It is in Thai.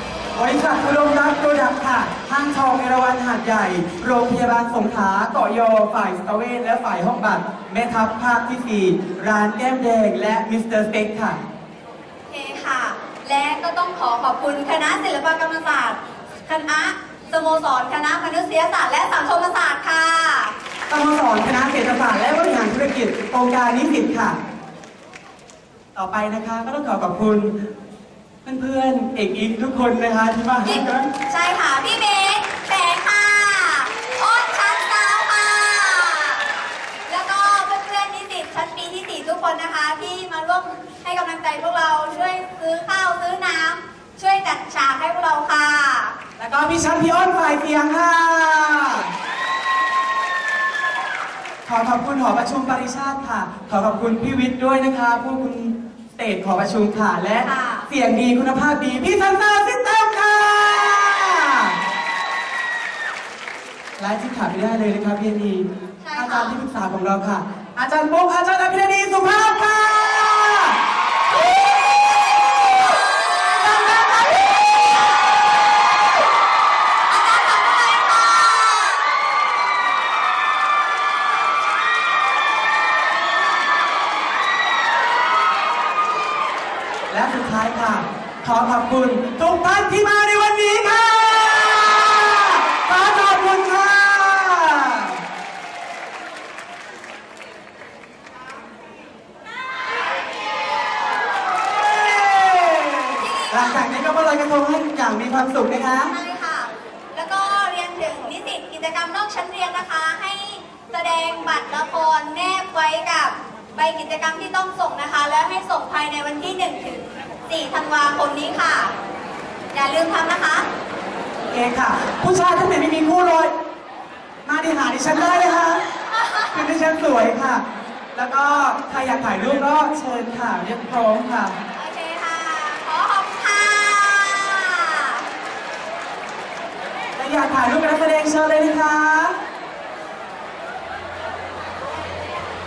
บริษัทอุดมรัตน์โปรดักต์ค่ะ ห้างทองเอราวัณหาดใหญ่ โรงพยาบาลสงขลาเกาะยอ ฝ่ายสตเวนและฝ่ายห้องบัตรแม่ทัพภาคที่สี่ร้านแก้มแดงและมิสเตอร์สเต็กค่ะ โอเคค่ะ และก็ต้องขอขอบคุณคณะศิลปกรรมศาสตร์ คณะสโมสรคณะมนุษยศาสตร์และสังคมศาสตร์ค่ะ สโมสรคณะเศรษฐศาสตร์และบริหารธุรกิจองค์การนิสิตค่ะ ต่อไปนะคะก็ต้องขอขอบคุณ เพื่อนๆเอกอินทุกคนนะคะที่มาให้พี่กันใช่ค่ะ พี่เบสแสงค่ะอ้นชั้นสาวค่ะ แล้วก็เพื่อนๆนิสิตชั้นปีที่สี่ทุกคนนะคะ ที่มาร่วมให้กำลังใจพวกเราช่วยซื้อข้าวซื้อน้ำ ช่วยจัดฉากให้พวกเราค่ะ แล้วก็พี่ชันพี่อ้นฝ่ายเสียงค่ะ ขอขอบคุณหอประชุมปริชาติค่ะ ขอขอบคุณพี่วิทย์ด้วยนะคะผู้คุณเตดขอประชุมค่ะ และค่ะ เสียงดีคุณภาพดี พี่ซันตาซิสเต็มค่ะและที่ขาดไม่ได้เลยนะคะพี่นีใช่อาค่ะจารย์ที่ปรึกษาของเราค่ะ อาจารย์ปุ๊กอาจารย์อภิรดีสุภาพค่ะ และสุดท้ายค่ะ ขอขอบคุณทุกท่านที่มาในวันนี้ค่ะ ขอขอบคุณค่ะ หลังจากนี้ก็มาลอยกระทงให้อย่างมีความสุขนะคะ ใช่ค่ะ แล้วก็เรียนถึงนิสิตกิจกรรมนอกชั้นเรียนนะคะ ให้แสดงบัตรละครแนบไว้กับใบกิจกรรมที่ต้องส่งนะคะ และให้ส่งภายในวันที่1ถึง 4 ธันวาคมนี้ค่ะ อย่าลืมทำนะคะโอเคค่ะ ผู้ชายท่านไหนไม่มีคู่เลยมาดิหาดิฉันได้เลยค่ะคือดิฉันสวยค่ะ แล้วก็ใครอยากถ่ายรูปก็เชิญค่ะเรียกพร้อมค่ะ โอเคค่ะ ขอขอบคุณค่ะและอยากถ่ายรูปกับนักแสดงเชิญเลยนะคะ